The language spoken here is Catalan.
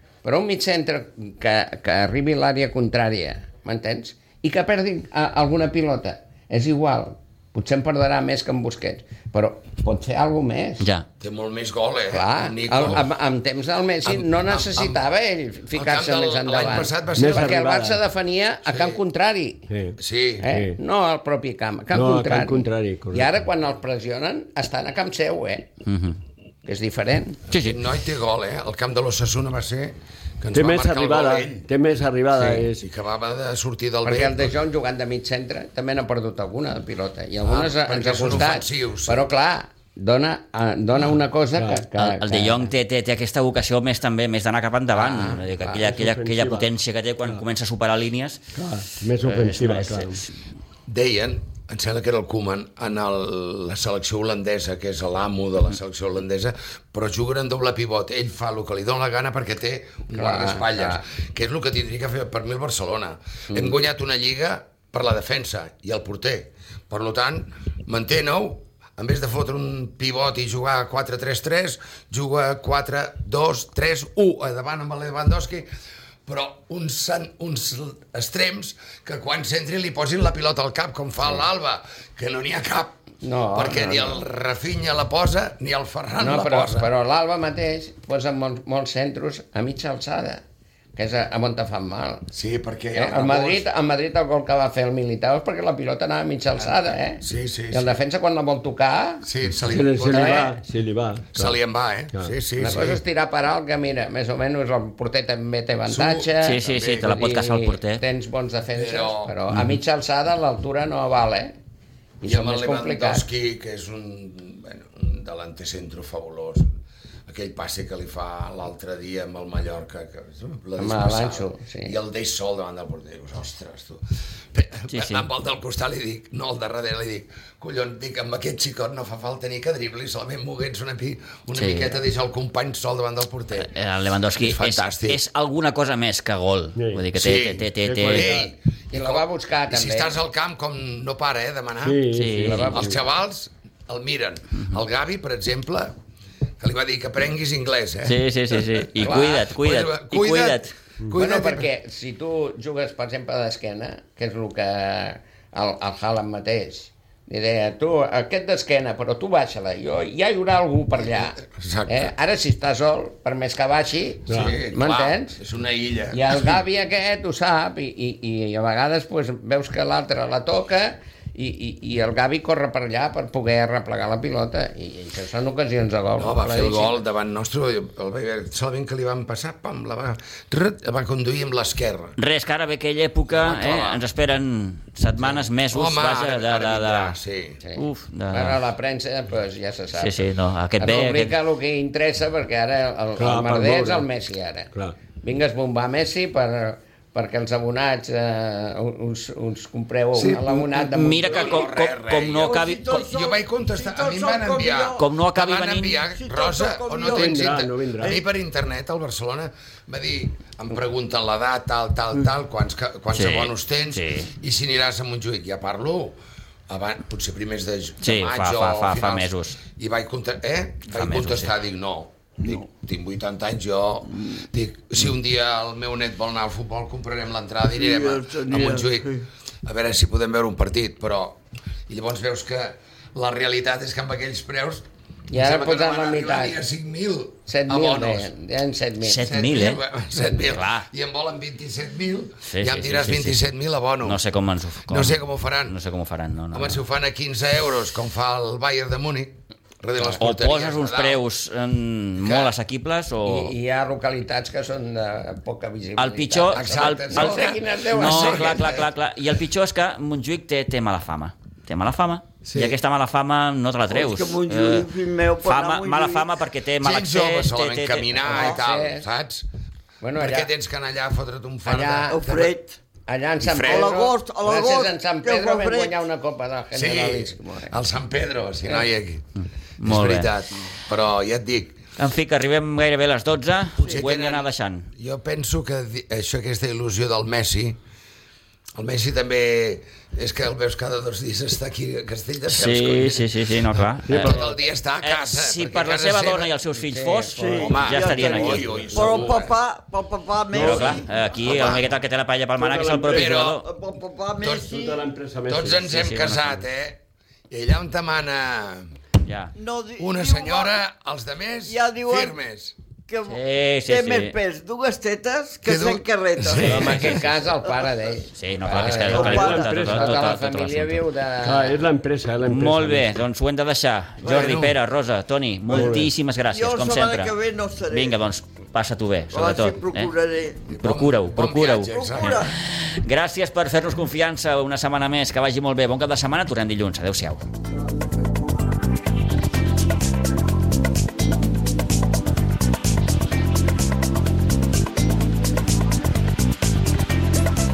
per un mig centre que, que arribi a l'àrea contrària, m'entens? I que perdi a, alguna pilota, és igual. Potser en perdrà més que en Busquets, però pot fer alguna més. Ja. Té molt més gol, eh? Clar, el el, Nico. amb, amb temps del Messi Amb- amb, no amb- necessitava amb, ell ficar-se camp del- més endavant. l'any passat va ser Més perquè el arribada. Barça defenia a camp contrari. Sí. Sí. Eh? Sí. No al propi camp, a camp No, a camp contrari. contrari, correcte. I ara quan els pressionen estan a camp seu, eh? Mm Mhm. -hmm. Que és diferent. Sí, sí. Aquest noi té gol, eh? El camp de l'Ossassuna va ser que ens Té va més marcar arribada, el gol ell. té més arribada. Sí, Sí. que va haver de sortir del Perquè el bé. De Jong jugant de mig centre també n'ha perdut alguna de pilota i algunes Ah, ah, ens perquè ha són costat. ofensius. Ah, Però clar, dona, eh, dona una cosa que, que, El, el De Jong té, té, té aquesta vocació més també més d'anar cap endavant, Clar, ah, aquella, clar, aquella, és aquella, aquella ofensiva. potència que té Ah. quan comença a superar línies. Clar, més ofensiva, és- clar. és- Deien, em sembla que era el Koeman, en el, la selecció holandesa, que és l'amo de la selecció holandesa, però juguen en doble pivot. Ell fa el que li dóna la gana perquè té un guardaespatlles, que és el que tindria que fer per mi el Barcelona. Mm. Hem guanyat una lliga per la defensa i el porter. Per lo tant, mantén-ho en vez de fotre un pivot i jugar 4-3-3, juga 4-2-3-1 a davant amb el Lewandowski, però uns, cen- uns extrems que quan s'entri li posin la pilota al cap, com fa l'Alba, que no n'hi ha cap. No, perquè no, ni no. el Rafinha la posa, ni el Ferran No, la però, posa. però l'Alba mateix posa molts, molts centros a mitja alçada, que és a, a on te fan mal. Sí, perquè... hi Eh? ha El rebots. Madrid, el Madrid el gol que va fer el Militao és perquè la pilota anava a mitja alçada, eh? Ah. Sí, sí, I el sí. defensa quan la vol tocar, Sí, se Se li, li, se li va, Eh? se li va. se li en va, eh? Clar. Sí, sí, la sí. cosa és tirar per alt, que mira, més o menys el porter també té avantatge. Su- Sí, sí, sí, te la pot i caçar el porter. Tens bons defenses, però, Però- però a mitja alçada l'altura no val, eh? I, I I és amb el més complicat. Lewandowski, que és un, bueno, un delanter centro fabulós, aquell passe que li fa l'altre dia amb el Mallorca, que la Amb l'Anxo, sí. i el deix sol davant del porter. Dius, ostres, tu. Sí, Sí, sí. sí. Amb el del costat li dic, no, al darrere li dic, collons, dic, amb aquest xicot no fa falta ni que dribli, solament moguets una, pi, una Sí. Eh, sí. miqueta, deixar el company sol davant del porter. El Lewandowski és, És és, fantàstic. alguna cosa més que gol. Sí. Vull dir que té... té, té, té, té té, qualitat. Ei, I la va buscar, I si també. estàs al camp, com no para, eh, demanar. Sí, sí, Sí. la va Els xavals el miren. Mhm. El Gavi, per exemple, que li va dir que aprenguis anglès, eh? Sí, sí, sí, sí. I Clar, eh, cuida't, cuida't, i cuida't. Cuida't, Bueno, i- perquè si tu jugues, per exemple, d'esquena, que és el que el, el Haaland mateix, li deia, tu, aquest d'esquena, però tu baixa-la, jo, ja hi haurà algú per allà. Exacte. Eh? Ara, si està sol, per més que baixi, Ah, Clar. Sí, clar, m'entens? És una illa. I el Gavi aquest ho sap, i, i, i a vegades pues, veus que l'altre la toca i, i, i el Gavi corre per allà per poder replegar la pilota, i, i això són ocasions de gol. No, va fer el claríssimes. gol davant nostre, el veia solament que li van passar, pam, la va, trut, va conduir amb l'esquerra. Res, que ara ve aquella època, No, eh, clar. ens esperen setmanes, mesos, Home, vaja, ara- de... ara de, de... vindrà, sí. Sí. Uf, de- Bueno, la premsa, eh, pues, ja se sap. Sí, sí, no, aquest bé, Rubrica el que interessa, perquè ara el, Clar, Clar, el merder per és veure. el Messi, ara. Clar. Vingues bombar Messi per, perquè els abonats eh, us, us compreu Sí, un l'abonat de Mira que com, res, com, res, com no jo- acabi... si Com, tots- Jo vaig contestar, Si a mi em tots van són com enviar... jo. Com no acabi Em van venint- Si enviar, tots Rosa, són com o jo. no tens... Vindrà, inter- no vindrà. A mi per internet, al Barcelona, va dir em pregunten l'edat, tal, tal, tal, quants, ca- quants Sí, sí, abonos tens, sí. i si aniràs a Montjuïc. Ja parlo abans, potser primers de, de Sí, maig fa- o fa- fa- finals. fa mesos. I vaig, conte eh? Fa vaig mesos, contestar, dic, no. Dic, tinc 80 anys, jo... Dic, si un dia el meu net vol anar al futbol, comprarem l'entrada i Sí, anirem a, jo a aniré, Montjuïc. sí. A veure si podem veure un partit, però... I llavors veus que la realitat és que amb aquells preus... I ara em sembla que posant van la arribar meitat. ni a Ah, 5.000 abonos. 7.000, ja en 7.000. Set- 7.000, 7.000, eh? 7.000. Clar. I en volen 27.000, Sí, sí, sí, ja em sí, diràs sí, sí. 27.000 abonos. no sé com ens ho... No sé com ho faran. No sé com ho faran, no, no. Home, no. si ho fan a 15 euros, com fa el Bayern de Múnich, darrere les O porteries poses de uns dalt. preus en, Que- molt assequibles o... I, I hi ha localitats que són de poca visibilitat. Ah, El pitjor... El, Exacte, el, no sé quines deuen no, ser. clar, clar, clar, clar. I el pitjor és que Montjuïc té, té mala fama. Té mala fama. Sí. I aquesta mala fama no te la treus. Eh, és que Montjuïc, fill meu, per anar fama, a Montjuïc- mala fama perquè té mal Gent accés... jove té, solament té, té, caminar i No, tal, Ah, sí. saps? Bueno, per allà- què tens que anar allà a fotre't un fart Allà- de... El fred. Allà en Sant fred. Pedro, A l'agost, a l'agost, gràcies en Sant que Pedro fa vam fred. guanyar una copa del Sí, Generalíssimo. eh? al Sant Pedro, si no hi ha aquí. Mm. Molt és bé. veritat, però ja et dic, En fi, que arribem gairebé a les 12, ho Potser hem tenen- d'anar deixant. jo penso que di- això, aquesta il·lusió del Messi, el Messi també és que el veus cada dos dies està aquí a Castell de Sí, sí, sí, sí, no, clar. Sí, Tot el dia està a Eh, casa. si perquè per la casa seva seva- dona i els seus fills Sí, fos, sí. home, ja Ja estarien estaria. aquí. Ui, ui, Però el segur, eh? papà, pel papà Messi... eh, Però clar, eh. aquí el miquet el que té la palla pel mànec és el propi Però- jugador. Pel papà Messi... Tota l'empresa Messi. Tots ens sí, hem sí, casat, eh? I allà on te mana Ja. No, di- una diu- senyora, els de més, Ja diuen- firmes. que Sí, sí, té sí. més pes dues tetes que Que du- cent carretes. Però en aquest cas el pare d'ell. Sí, no, clar, que és que Ah, és el que li Tota falta, tot- l'empresa, tot- Tota la tot- tot l'assumpte. família viu de... Clar, és l'empresa, eh, l'empresa. Molt bé, doncs ho hem de deixar. Jordi, Bueno. Pere, Rosa, Toni, moltíssimes gràcies, Jo la com setmana sempre. que ve no seré. Vinga, doncs, passa-t'ho bé, Ara sí, sobretot. Eh? procuraré. Procura-ho, Bon- bon procura-ho. viatge, exacte. Procura. Gràcies per fer-nos confiança una setmana més. Que vagi molt bé. Bon cap de setmana. Tornem dilluns. Adéu-siau.